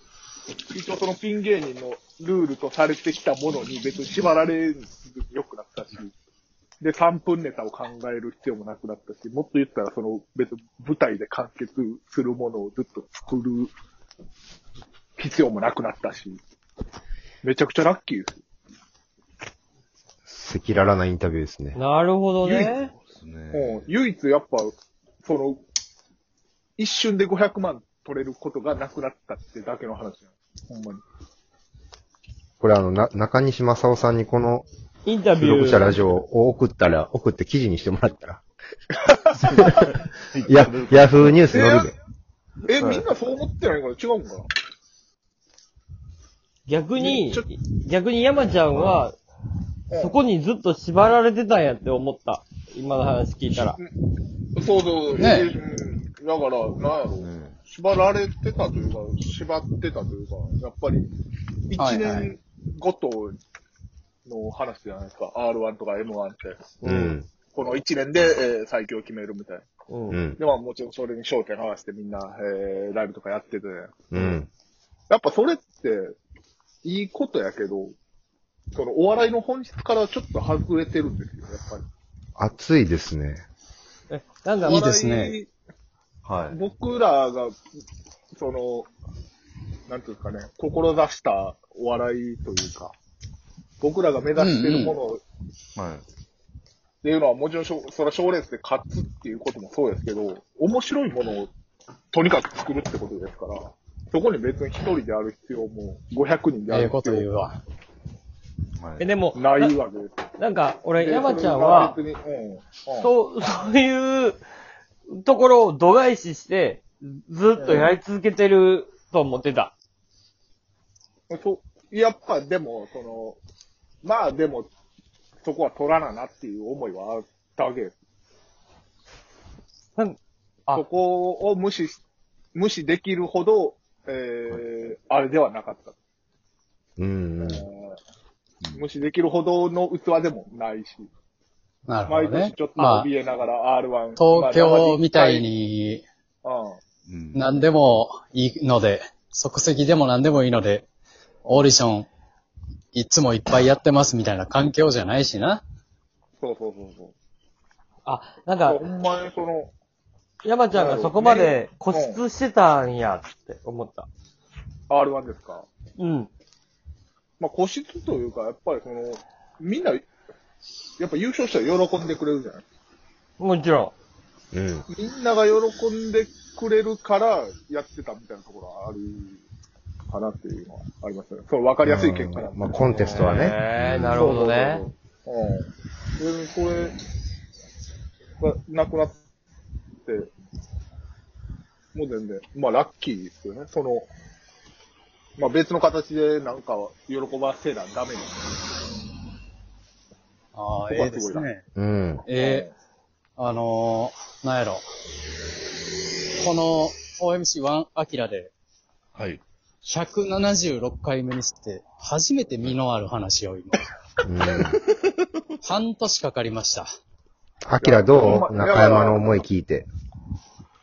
一応そのピン芸人のルールとされてきたものに別に縛られず良くなったし、で、3分ネタを考える必要もなくなったし、もっと言ったらその別に舞台で完結するものをずっと作る必要もなくなったし、めちゃくちゃラッキーです。赤裸々なインタビューですね。なるほどね。ですね。うん、唯一やっぱ、その、一瞬で500万取れることがなくなったってだけの話なんです。ほんまに。これあの、な、中西正夫さんにこのインタ収ビュ録したラー。ジオを送ったら、送って記事にしてもらったら。いや、ヤフーニュース載るで。え、はいみんなそう思ってないから違うんかな逆にちょ、逆に山ちゃんは、そこにずっと縛られてたんやって思った。今の話聞いたら。そうそう。ねえうんだから、なんやろう。ね縛られてたというか、縛ってたというか、やっぱり、は1いはい年ごとの話じゃないですか。R1 とか M1 って。うん。この1年で、えー最強を決めるみたいな。うんう。ん。で、まあもちろんそれに焦点合わせてみんな、えーライブとかやってて。うん。やっぱそれって、いいことやけど、そのお笑いの本質からちょっと外れてるんですよ、やっぱり。暑いですね。え、なんかいいですねはい。僕らが、その、なんていうんですかね、志したお笑いというか、僕らが目指してるものはい。っていうのは、もちろんしょ、それは賞レースで勝つっていうこともそうですけど、面白いものをとにかく作るってことですから、そこに別に一人である必要も、500人であええること必言要うもわ。はえ、い。でも、なないわけです。なんか、俺、で山ちゃんはそ、れが別にうんうんそう、そういうところを度外視して、ずっとやり続けてると思ってた。そう、やっぱでも、その、まあでも、そこは取らななっていう思いはあったわけです。なんあそこを無視し、無視できるほど、えー、あれではなかった。うんうん。えー無視できるほどの器でもないし、なるほ毎どね年ちょっ。とまあ、怯えながら R1。東京みたいに。に、うんうん。何でもいいので、即席でも何でもいいので、オーディション、いつもいっぱいやってますみたいな環境じゃないしな。そうそうそうそう。あ、なんだかからほ、んまにその、山ちゃんがそこまで固執してたんやって思った。 R1 ですか。うん。まあ、個室というか、やっぱりその、みんな、やっぱ優勝したら喜んでくれるじゃないもちろうん。みんなが喜んでくれるからやってたみたいなところはあるかなっていうのはありますね。その分かりやすい結果うんまあ、コンテストはん。ね。えー、なるほどね。うん。で、これがなくなって、もう全然、まあラッキーですよね。その、まあ別の形でなんか喜ばせなダメです。ああ、そえこはえですね。うん。ええあのー、なんやろ。この OMC1 アキラではい。 176回目にして、初めて身のある話を今、うん。半年かかりました。アキラどう中山の思い聞いて。